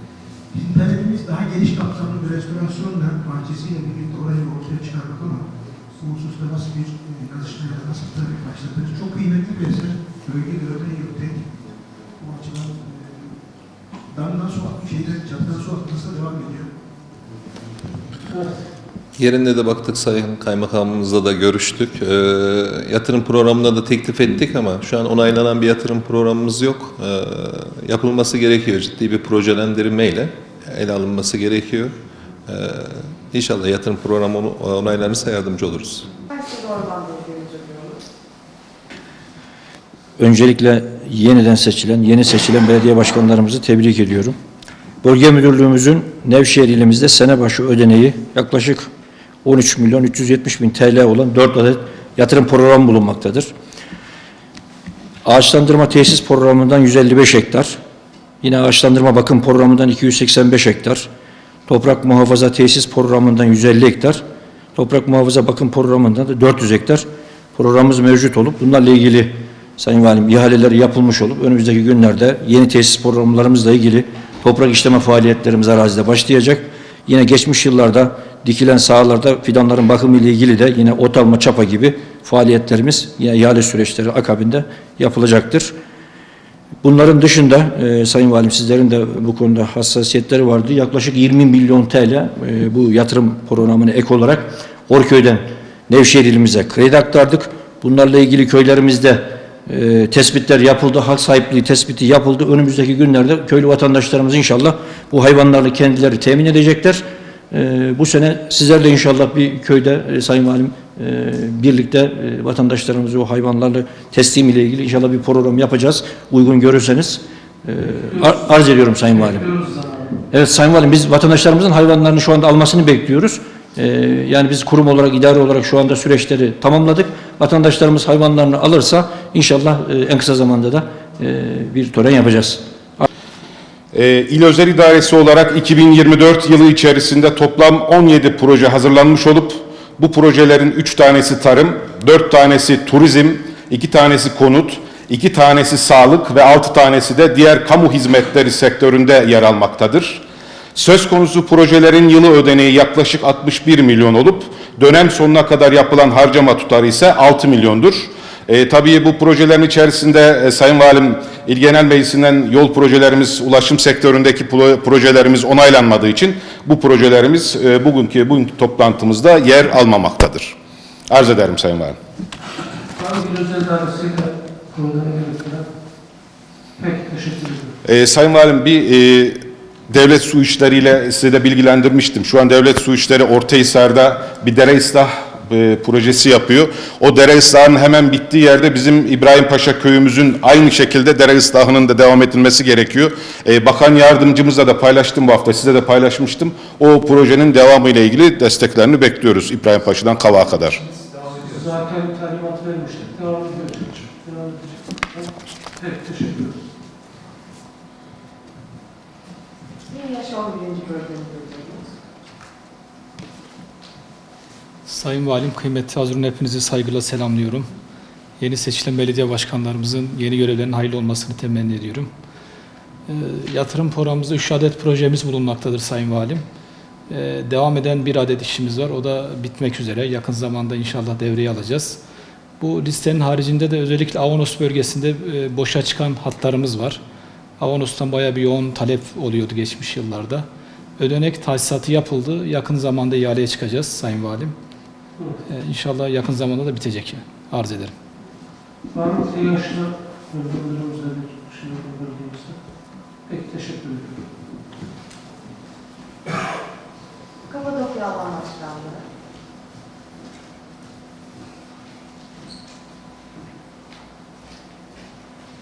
Bizim talebimiz daha geniş kapsamlı bir restorasyonla, bahçesiyle birlikte orayı ortaya çıkarmak ama bu hususta nasıl bir e, yazışmayla, nasıl bir talep başlatırız? Çok kıymetli bir eser. Bölge görme yürütek. Bu açıdan e, damdan su şeyden, çatıdan su akması da devam ediyor. Yerinde de baktık Sayın Kaymakamımızla da görüştük. Ee, yatırım programına da teklif ettik ama şu an onaylanan bir yatırım programımız yok. Ee, yapılması gerekiyor. Ciddi bir projelendirmeyle ele alınması gerekiyor. Ee, inşallah yatırım programı onaylanırsa yardımcı oluruz. Öncelikle yeniden seçilen, yeni seçilen belediye başkanlarımızı tebrik ediyorum. Bölge Müdürlüğümüzün Nevşehir ilimizde sene başı ödeneği yaklaşık 13 milyon 370 bin TL olan 4 adet yatırım programı bulunmaktadır. Ağaçlandırma tesis programından 155 hektar, yine ağaçlandırma bakım programından 285 hektar, toprak muhafaza tesis programından 150 hektar, toprak muhafaza bakım programından da 400 hektar programımız mevcut olup bunlarla ilgili Sayın Valim ihaleleri yapılmış olup önümüzdeki günlerde yeni tesis programlarımızla ilgili toprak işleme faaliyetlerimiz arazide başlayacak. Yine geçmiş yıllarda dikilen sahalarda fidanların bakımı ile ilgili de yine ot alma çapa gibi faaliyetlerimiz yine ihale süreçleri akabinde yapılacaktır. Bunların dışında e, Sayın Valim sizlerin de bu konuda hassasiyetleri vardı. Yaklaşık 20 milyon TL e, bu yatırım programına ek olarak Orköy'den Nevşehir ilimize kredi aktardık. Bunlarla ilgili köylerimizde e, tespitler yapıldı, hak sahipliği tespiti yapıldı. Önümüzdeki günlerde köylü vatandaşlarımız inşallah bu hayvanlarla kendileri temin edecekler. E, bu sene sizlerle inşallah bir köyde e, Sayın Valim e, birlikte e, vatandaşlarımızı o hayvanlarla teslim ile ilgili inşallah bir program yapacağız. Uygun görürseniz e, ar- arz ediyorum Sayın Valim. Evet Sayın Valim biz vatandaşlarımızın hayvanlarını şu anda almasını bekliyoruz. Ee, yani biz kurum olarak, idare olarak şu anda süreçleri tamamladık. Vatandaşlarımız hayvanlarını alırsa inşallah e, en kısa zamanda da e, bir tören yapacağız. Ee, İl Özel İdaresi olarak 2024 yılı içerisinde toplam 17 proje hazırlanmış olup bu projelerin 3 tanesi tarım, 4 tanesi turizm, 2 tanesi konut, 2 tanesi sağlık ve 6 tanesi de diğer kamu hizmetleri sektöründe yer almaktadır. Söz konusu projelerin yılı ödeneği yaklaşık 61 milyon olup dönem sonuna kadar yapılan harcama tutarı ise 6 milyondur. E, tabii bu projelerin içerisinde e, Sayın Valim İl Genel Meclisi'nden yol projelerimiz, ulaşım sektöründeki pro- projelerimiz onaylanmadığı için bu projelerimiz e, bugünkü, bugünkü toplantımızda yer almamaktadır. Arz ederim Sayın Valim. Var mı bir özel dairesiyle konuları gerektiren? Peki teşekkür ederim. E, Sayın Valim bir e, devlet su işleriyle size de bilgilendirmiştim. Şu an devlet su işleri Ortahisar'da bir dere ıslah e, projesi yapıyor. O dere ıslahının hemen bittiği yerde bizim İbrahim Paşa köyümüzün aynı şekilde dere ıslahının da devam edilmesi gerekiyor. E, Bakan yardımcımızla da paylaştım bu hafta, size de paylaşmıştım. O projenin devamı ile ilgili desteklerini bekliyoruz İbrahim Paşa'dan Kavak'a kadar. Zaten talimat vermiştik. Devam edecek. Devam edecek. Evet, teşekkür ederim. Yeni yaş 11. bölgemizi görüyoruz. Sayın Valim, kıymetli hazırın hepinizi saygıyla selamlıyorum. Yeni seçilen belediye başkanlarımızın yeni görevlerinin hayırlı olmasını temenni ediyorum. Ee, yatırım programımızda 3 adet projemiz bulunmaktadır Sayın Valim. Ee, devam eden bir adet işimiz var. O da bitmek üzere. Yakın zamanda inşallah devreye alacağız. Bu listenin haricinde de özellikle Avanos bölgesinde e, boşa çıkan hatlarımız var. Avanos'tan bayağı bir yoğun talep oluyordu geçmiş yıllarda. Ödenek tahsisatı yapıldı. Yakın zamanda ihaleye çıkacağız Sayın Valim. Ee, İnşallah yakın zamanda da bitecek. Arz ederim. Var mı yaşlı bir şey? Peki, teşekkür ederim. Kapadokya Alan Başkanlığı.